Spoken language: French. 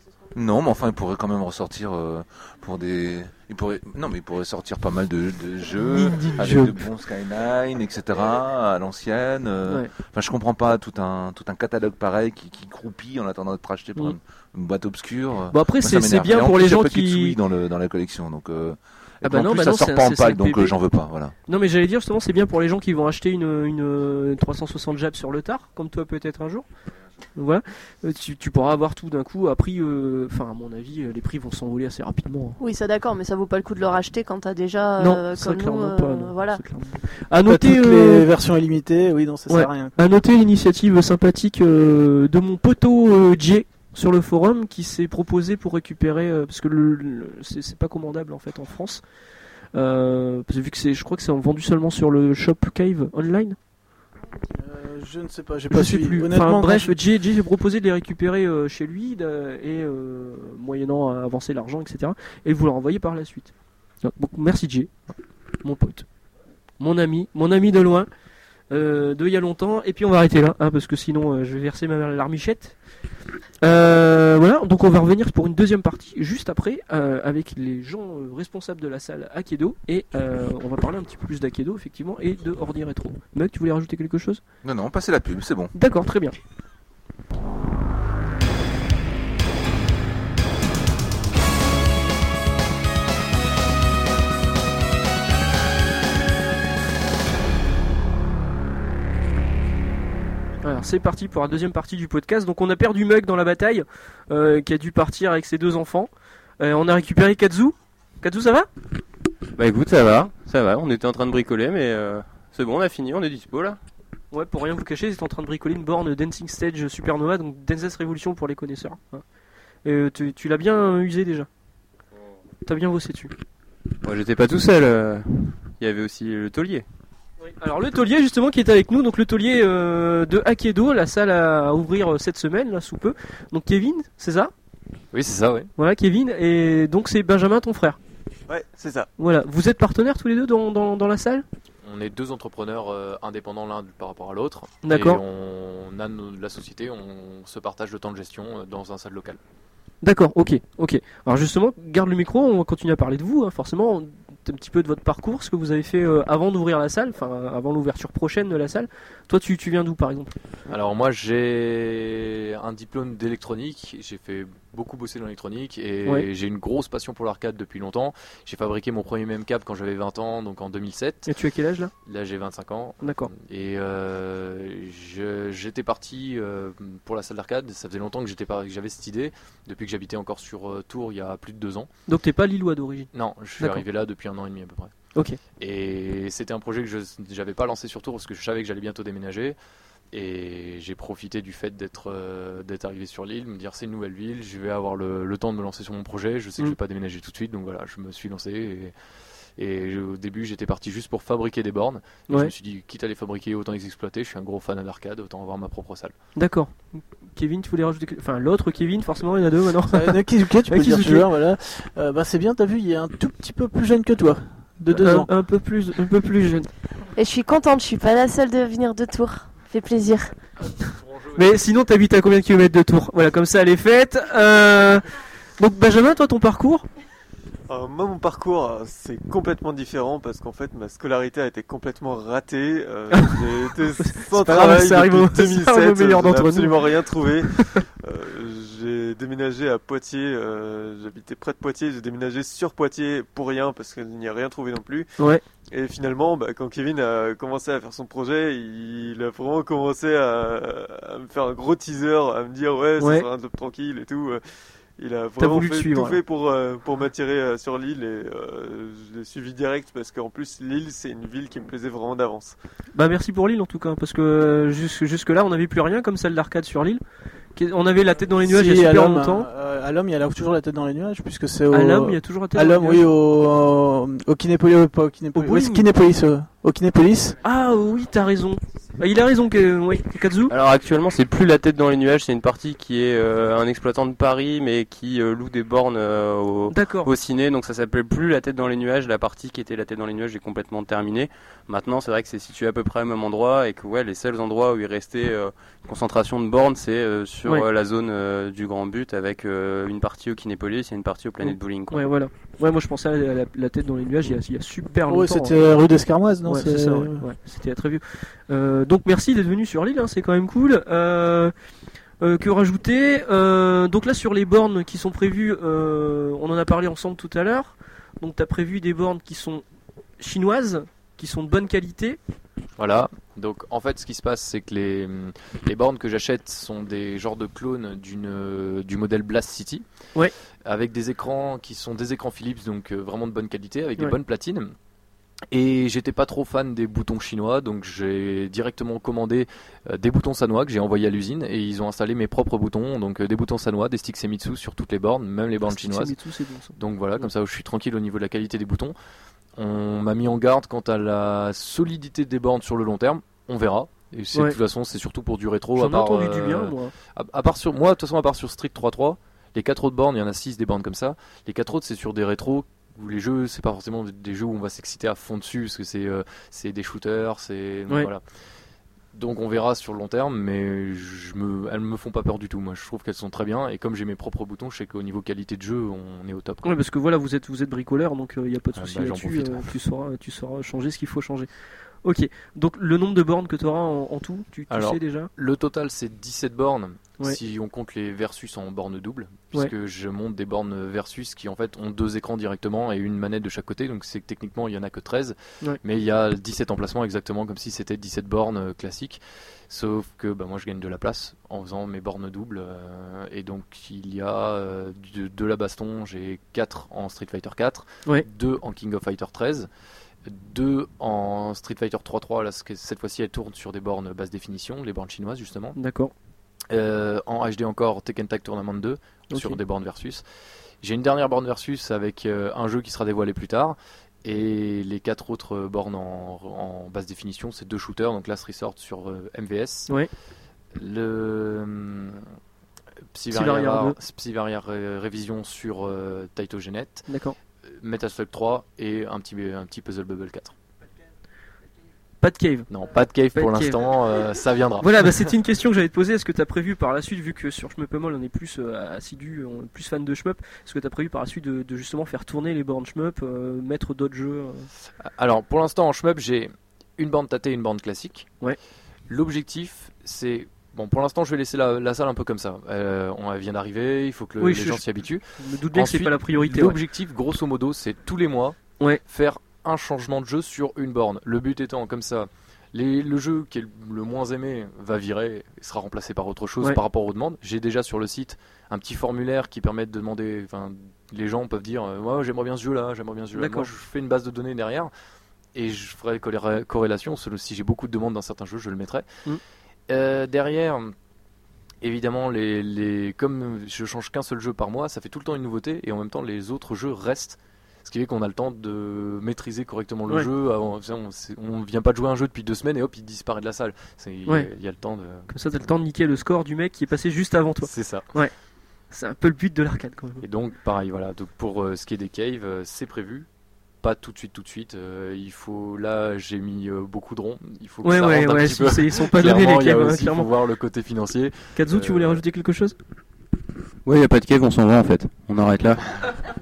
Non, mais enfin, il pourrait quand même ressortir euh, pour des. Il pourrait... Non, mais il pourrait sortir pas mal de, de jeux avec jeux. de bons Skyline, etc. à l'ancienne. euh, Ouais. Enfin, je comprends pas tout un tout un catalogue pareil qui, qui croupit en attendant d'être acheté par Mm. une, une boîte obscure. Bon après Moi, c'est ça c'est m'énerve. Et bien en pour plus, les il y a gens pas de Kitsui qui. dans le dans la collection, donc. euh, et Ah bah en non, plus, bah ça non, sort c'est pas un en pack, donc CCPB. euh, j'en veux pas. Voilà. Non mais j'allais dire justement c'est bien pour les gens qui vont acheter une, une euh, 360 Jap sur le tard, comme toi peut-être un jour. Voilà, Euh, tu, tu pourras avoir tout d'un coup à prix, euh, enfin à mon avis euh, les prix vont s'envoler assez rapidement. hein. Oui, ça d'accord, mais ça vaut pas le coup de le racheter quand t'as déjà. euh, non, ça comme nous, clairement euh, pas. non, voilà. ça, clairement pas. À Pas noter, toutes euh, les versions illimitées, oui, non, ça Ouais. sert à rien. À noter l'initiative sympathique euh, de mon poteau euh, Jay sur le forum qui s'est proposé pour récupérer euh, parce que le, le- c'est c'est pas commandable en fait en France. Euh, parce que vu que c'est, je crois que c'est vendu seulement sur le shop Cave online. Euh, je ne sais pas, j'ai Je pas sais suivi. plus. Honnêtement, Enfin, bref, je- Jay, Jay s'est proposé de les récupérer euh, chez lui d'a- et euh, moyennant à avancer l'argent, etc. Et vous leur envoyer par la suite. Donc, bon, merci Jay, mon pote, mon ami, mon ami de loin, euh, de il y a longtemps. Et puis on va arrêter là, hein, parce que sinon euh, je vais verser ma larmichette. Euh, voilà, donc on va revenir pour une deuxième partie juste après euh, avec les gens euh, responsables de la salle Akedo et euh, on va parler un petit peu plus d'Akedo effectivement et de Ordi Retro. Mec, tu voulais rajouter quelque chose Non, non, passez la pub, c'est bon. D'accord, très bien. Alors c'est parti pour la deuxième partie du podcast. Donc on a perdu Mug dans la bataille, euh, qui a dû partir avec ses deux enfants. Euh, on a récupéré Kazu. Kazu ça va Bah écoute, ça va, ça va. On était en train de bricoler, mais euh, c'est bon, on a fini, on est dispo là. Ouais, pour rien vous cacher, c'est en train de bricoler une borne Dancing Stage Supernova, donc Dance Revolution pour les connaisseurs. Ouais. Euh, tu tu l'as bien euh, usé déjà. T'as bien bossé dessus. Moi, j'étais pas tout seul. euh, Il y avait aussi le taulier. Alors le taulier justement qui est avec nous, donc le taulier euh, de Akedo, la salle à ouvrir euh, cette semaine, là sous peu. Donc Kevin, c'est ça Oui, c'est ça, oui. Voilà Kevin, et donc c'est Benjamin ton frère. Ouais, c'est ça. Voilà, vous êtes partenaires tous les deux dans, dans, dans la salle On est deux entrepreneurs euh, indépendants l'un par rapport à l'autre. D'accord. Et on a nos- la société, on se partage le temps de gestion euh, dans un salle local. D'accord, ok, ok. Alors justement, garde le micro, on va continuer à parler de vous, hein, forcément, un petit peu de votre parcours, ce que vous avez fait euh, avant d'ouvrir la salle, enfin euh, avant l'ouverture prochaine de la salle. Toi, tu, tu viens d'où par exemple Alors moi j'ai un diplôme d'électronique, j'ai fait beaucoup bosser dans l'électronique et Ouais. j'ai une grosse passion pour l'arcade depuis longtemps. J'ai fabriqué mon premier même câble quand j'avais 20 ans, donc en 2007. Et tu as quel âge là Là j'ai 25 ans. D'accord. Et euh, je- j'étais parti euh, pour la salle d'arcade. Ça faisait longtemps que j'étais pas- que j'avais cette idée, depuis que j'habitais encore sur euh, Tours il y a plus de deux ans. Donc t'es pas lillois d'origine Non, je suis D'accord. arrivé là depuis un an et demi à peu près. Ok. Et c'était un projet que je n'avais pas lancé sur Tours parce que je savais que j'allais bientôt déménager. Et j'ai profité du fait d'être euh, d'être arrivé sur l'île, me dire c'est une nouvelle ville, je vais avoir le, le temps de me lancer sur mon projet, je sais que Mm. je vais pas déménager tout de suite, donc voilà, je me suis lancé. Et, et je- au début, j'étais parti juste pour fabriquer des bornes. Et Je Ouais. me suis dit, quitte à les fabriquer, autant les exploiter, je suis un gros fan d'arcade, autant avoir ma propre salle. D'accord. Kevin, tu voulais rajouter. quelque- Enfin, l'autre Kevin, forcément, il y en a deux maintenant. Euh, Bah, Nakizuke, tu peux Nakizuke. dire tu vois, voilà. Euh, bah, c'est bien, t'as vu, il est un tout petit peu plus jeune que toi, de deux un, ans. Euh, un peu plus, un peu plus jeune. Et je suis contente, je suis pas la seule de venir de Tours. Fait plaisir. Mais sinon, t'habites à combien de kilomètres de Tours Voilà, comme ça, elle est faite. Euh, Donc Benjamin, toi, ton parcours Alors, moi, mon parcours, euh, c'est complètement différent parce qu'en fait, ma scolarité a été complètement ratée. Euh, J'ai été sans pas grave, travail ça arrive depuis au- ça arrive au 2007. meilleur euh, d'entre J'ai nous. absolument rien trouvé. Euh, j'ai déménagé à Poitiers, euh, j'habitais près de Poitiers, j'ai déménagé sur Poitiers pour rien parce qu'il n'y a rien trouvé non plus. Ouais. Et finalement, bah, quand Kevin a commencé à faire son projet, il a vraiment commencé à, à me faire un gros teaser, à me dire ouais, ça Ouais. sera un job tranquille et tout. Il a vraiment voulu fait, le suivre, tout fait pour, euh, pour m'attirer euh, sur l'île et euh, je l'ai suivi direct parce qu'en plus l'île c'est une ville qui me plaisait vraiment d'avance. Bah merci pour Lille en tout cas, parce que euh, jusque- jusque-là on n'avait plus rien comme celle d'arcade sur Lille. Qui- On avait la tête dans les nuages Si, il y a à super l'homme, longtemps. euh, à l'homme, il y a là- toujours la tête dans les nuages, puisque c'est au. À l'homme, il y a toujours la tête à dans les l'homme, oui, nuages. au, au Kinépolis, pas au Kinépolis, Au oui, c'est bowling. Kinépolis, euh, au Kinépolis. Ah oui, t'as raison. Ah, il a raison, que, oui, Kazu. Alors actuellement, c'est plus la tête dans les nuages, c'est une partie qui est euh, un exploitant de Paris, mais qui euh, loue des bornes euh, au, D'accord. au ciné, donc ça s'appelait plus la tête dans les nuages. La partie qui était la tête dans les nuages est complètement terminée. Maintenant, c'est vrai que c'est situé à peu près au même endroit et que ouais, les seuls endroits où il restait euh, une concentration de bornes, c'est euh, sur Ouais. euh, la zone euh, du Grand But avec euh, une partie au Kinépolis et une partie au Planète Bowling. Quoi. Ouais, voilà. Ouais, moi je pensais à la, la tête dans les nuages il y a, il y a super longtemps. hein. Oui, c'était euh, rue d'Escarmoise, non Ouais, c'est ça, ouais, ouais. C'était très vieux. Euh, donc merci d'être venu sur l'île, hein, c'est quand même cool. Euh, euh, que rajouter Euh, Donc là sur les bornes qui sont prévues, euh, on en a parlé ensemble tout à l'heure. Donc t'as prévu des bornes qui sont chinoises, qui sont de bonne qualité. Voilà. Donc en fait, ce qui se passe, c'est que les, hum, les bornes que j'achète sont des genres de clones d'une euh, du modèle Blast City. Ouais. Avec des écrans qui sont des écrans Philips, donc euh, vraiment de bonne qualité, avec des Ouais. bonnes platines. Et j'étais pas trop fan des boutons chinois, donc j'ai directement commandé euh, des boutons sanois que j'ai envoyés à l'usine et ils ont installé mes propres boutons, donc euh, des boutons sanois, des sticks Semitsu sur toutes les bornes, même les bornes Parce que chinoises. c'est tout, c'est bon, ça. Donc voilà, Mm. comme ça je suis tranquille au niveau de la qualité des boutons. On m'a mis en garde quant à la solidité des bornes sur le long terme. On verra. Et c'est- Ouais. de toute façon, c'est surtout pour du rétro. J'en à ai part, entendu du euh, bien, moi. à, à part sur moi, de toute façon, à part sur Street 3.3, les quatre autres bornes, il y en a 6 des bornes comme ça. Les quatre autres, c'est sur des rétros où les jeux, c'est pas forcément des jeux où on va s'exciter à fond dessus parce que c'est euh, c'est des shooters, c'est Ouais. voilà. Donc on verra sur le long terme, mais je me, elles me font pas peur du tout. Moi, je trouve qu'elles sont très bien et comme j'ai mes propres boutons, je sais qu'au niveau qualité de jeu, on est au top. quoi. Ouais, parce que voilà, vous êtes, vous êtes bricoleur, donc il n'y a pas de Ah, souci bah, j'en là-dessus. profite. euh, tu, sauras, tu sauras changer ce qu'il faut changer. Ok, donc le nombre de bornes que tu auras en, en tout, tu, tu Alors, sais déjà Le total, c'est 17 bornes. Ouais. Si on compte les versus en bornes doubles, puisque je monte des bornes versus qui en fait ont deux écrans directement et une manette de chaque côté, donc c'est que techniquement il y en a que 13, Ouais. mais il y a 17 emplacements exactement comme si c'était 17 bornes euh, classiques, sauf que bah, moi je gagne de la place en faisant mes bornes doubles, euh, et donc il y a euh, de, de la baston, j'ai 4 en Street Fighter 4, Ouais. 2 en King of Fighter 13, 2 en Street Fighter 3.3, là, ce que- cette fois-ci elle tourne sur des bornes basse définition, les bornes chinoises justement. D'accord. Euh, en HD encore Tekken Tag Tournament 2 Ok. sur des bornes versus. J'ai une dernière borne versus avec euh, un jeu qui sera dévoilé plus tard. Et les quatre autres euh, bornes en, en basse définition, c'est deux shooters. Donc là, Resort sur euh, MVS. Ouais. Le euh, Psyvaria Psyvaria, Psyvaria Ré- Révision sur euh, Taitogenet, D'accord. euh, Metalslug 3 et un petit, un petit Puzzle Bubble 4. Pas de cave. Non, pas de cave Pas pour de cave. l'instant, euh, ça viendra. Voilà, bah, c'était une question que j'allais te poser. Est-ce que tu as prévu par la suite, vu que sur Shmup Mall on est plus euh, assidu, on est plus fan de Shmup, est-ce que tu as prévu par la suite de, de justement faire tourner les bornes Shmup, euh, mettre d'autres jeux euh, Alors, pour l'instant, en shmup, j'ai une bande tâtée et une bande classique. Ouais. L'objectif, c'est. Bon, pour l'instant, je vais laisser la, la salle un peu comme ça. Euh, on vient d'arriver, il faut que le- Oui, les je- gens je- s'y habituent. Je me doute bien que c'est Ensuite, pas la priorité. ouais. L'objectif, grosso modo, c'est tous les mois Ouais. faire un changement de jeu sur une borne. Le but étant, comme ça, les- le jeu qui est le- le moins aimé va virer et sera remplacé par autre chose Ouais. par rapport aux demandes. J'ai déjà sur le site un petit formulaire qui permet de demander. Enfin, les gens peuvent dire euh, Ouais, j'aimerais bien ce jeu-là, j'aimerais bien ce jeu-là. Moi, D'accord. je fais une base de données derrière et je ferai corré- corrélation. Selon- Si j'ai beaucoup de demandes d'un certain jeu, je le mettrai. Mm. Euh, derrière, évidemment, les, les- comme je change qu'un seul jeu par mois, ça fait tout le temps une nouveauté et en même temps, les autres jeux restent. Ce qui fait qu'on a le temps de maîtriser correctement le Ouais. jeu. avant- on- c'est- on vient pas de jouer à un jeu depuis deux semaines et hop, il disparaît de la salle. C'est- Il y a- Ouais. il y a le temps de. Comme ça, tu as le temps de niquer le score du mec qui est passé juste avant toi. C'est ça. C'est un peu le but de l'arcade quand même. Et donc, pareil, voilà. Donc, pour euh, ce qui est des caves, euh, c'est prévu. Pas tout de suite, tout de suite. Euh, il faut. Là, j'ai mis euh, beaucoup de ronds. Il faut que Ouais, ça ouais, rentre un ouais, petit peu. c'est- ils sont pas donnés Clairement, les il y a caves, hein, aussi, faut clairement. voir le côté financier. Kazu, tu voulais Euh, rajouter quelque chose Ouais, y a pas de cave, on s'en va en fait. On arrête là.